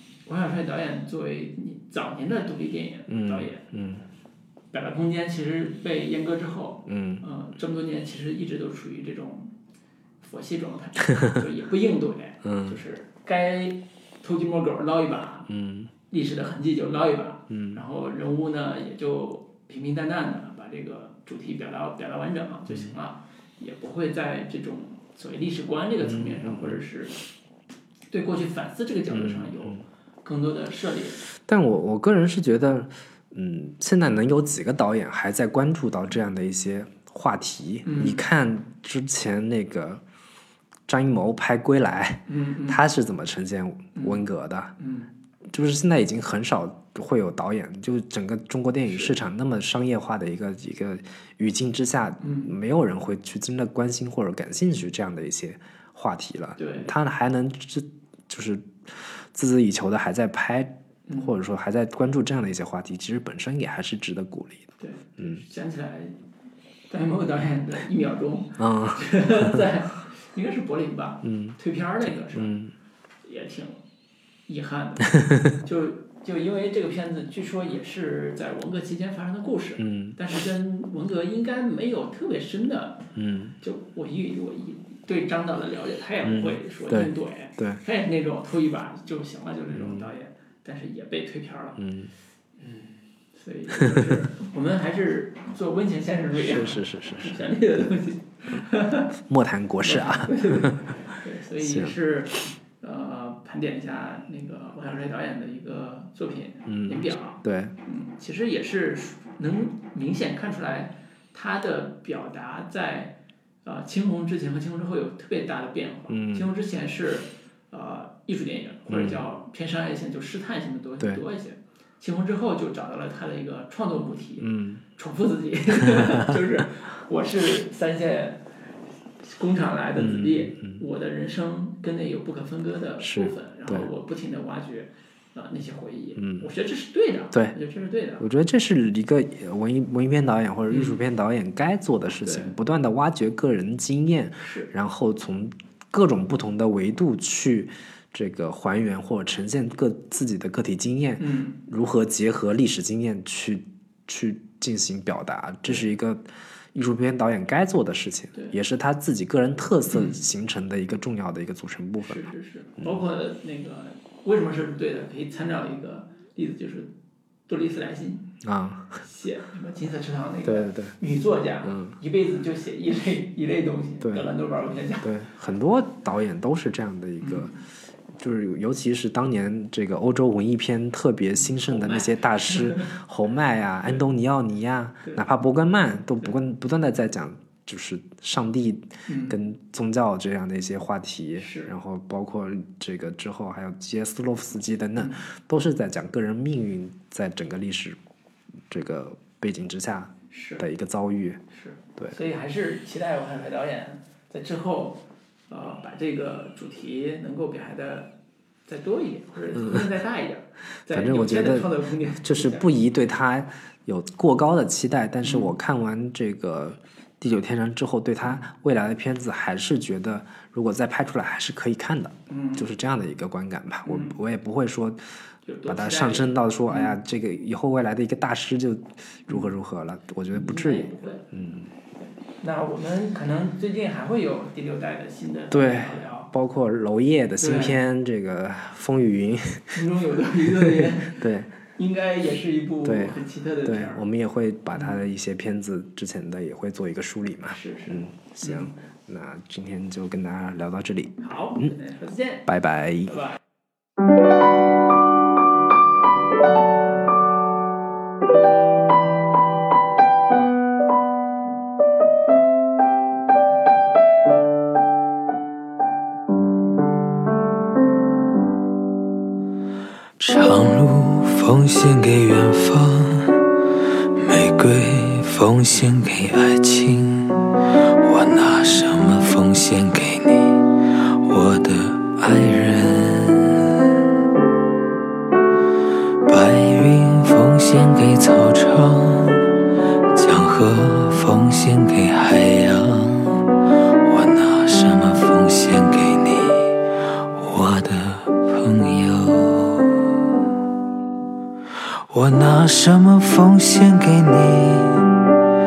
王小帅导演作为你早年的独立电影导演，嗯百乐空间》其实被阉割之后，嗯呃，这么多年其实一直都处于这种佛系状态，就也不 应对，就是该偷鸡摸狗捞一把，嗯历史的痕迹就捞一把，嗯然后人物呢也就平平淡淡的把这个主题表达表达完整就行了，嗯也不会在这种所谓历史观这个层面上，或者是对过去反思这个角度嗯上有更多的涉猎。但我我个人是觉得，嗯，现在能有几个导演还在关注到这样的一些话题？嗯你看之前那个张艺谋拍《归来》，嗯嗯他是怎么呈现温格的？嗯就是现在已经很少会有导演，就是整个中国电影市场那么商业化的一个一个语境之下，嗯没有人会去真的关心或者感兴趣这样的一些话题了。对他还能知就是孜孜以求的还在拍，或者说还在关注这样的一些话题，其实本身也还是值得鼓励的。对，嗯想起来张艺谋导演的《一秒钟》。嗯 在应该是柏林吧，嗯推片儿那个是吧嗯也挺遗憾 的，就就因为这个片子据说也是在文革期间发生的故事，嗯但是跟文革应该没有特别深的，嗯，就我一我一对张导的了解，他也不会说对硬怼，对，他也是哎那种偷一把就行了，就那种导演，但是也被推片儿了，嗯，所以就是我们还是做温情现实主义是是是是，权利的东西。莫谈国事啊。对，所以也是呃盘点一下那个王小帅导演的一个作品演嗯，表，对，嗯，其实也是能明显看出来他的表达在呃青红之前和青红之后有特别大的变化。嗯青红之前是呃艺术电影或者叫偏商业性，就试探性的多对多一些。青红之后就找到了他的一个创作母题，嗯重复自 己，就是我是三线工厂来的子弟，我的人生跟那有不可分割的嗯是部分，然对后我不停的挖掘啊、呃那些回忆，嗯我觉得这是对的，对我觉得这是对啊的，我觉得这是一个呃文艺文艺片导演或者艺术片导演该做的事情，对不断的挖掘个人经验，是然后从各种不同的维度去这个还原或者呈现个自己的个体经验，嗯，如何结合历史经验去去进行表达，这是一个艺术片导演该做的事情对，也是他自己个人特色形成的一个重要的一个组成部分是。是是，包括那个为什么说是对的，可以参照一个例子就是杜丽斯莱辛啊，写什么《金色池塘》那对个对对女作家，一辈子就写一类一类东西，对得了诺贝尔文学奖。对，很多导演都是这样的一嗯个，就是尤其是当年这个欧洲文艺片特别兴盛的那些大 师，侯麦啊、安东尼奥尼啊，哪怕伯格曼都不断不断的在讲。就是上帝嗯跟宗教这样的一些话题，是然后包括这个之后还有杰斯洛夫斯基嗯等等，都是在讲个人命运在整个历史这个背景之下是的一个遭遇。是，对所以还是期待王海牌导演在之后，呃，把这个主题能够给孩子再多一点，或者空间再大一点，在嗯反正我有限觉的得创作空间 就是下不宜对他有过高的期待，但是嗯我看完这个《地久天长》之后，对他未来的片子还是觉得，如果再拍出来还是可以看的，嗯，就是这样的一个观感吧。我嗯我也不会说就多把它期待上一嗯升到说，哎呀，这个以后未来的一个大师就如何如何了，我觉得点不至于应该。也不会，嗯。那我们可能最近还会有第六代的新的呃对聊聊，包括娄烨的嗯新对片，这个《风雨云》，心中有的一个人，对 应该也是一部对很奇特的对片，儿我。们也会把他的一些片子之前的也会做一个梳理嘛。是是，嗯，行，那今天就跟大家聊到这里，好，嗯，下次见，拜拜。拜拜。长路奉献给远方，玫瑰奉献给爱情。我拿什么奉献给你，我的爱人？白云奉献给草场，江河奉献给海洋。我拿什么奉献给你，我的朋友？我拿什么奉献给你？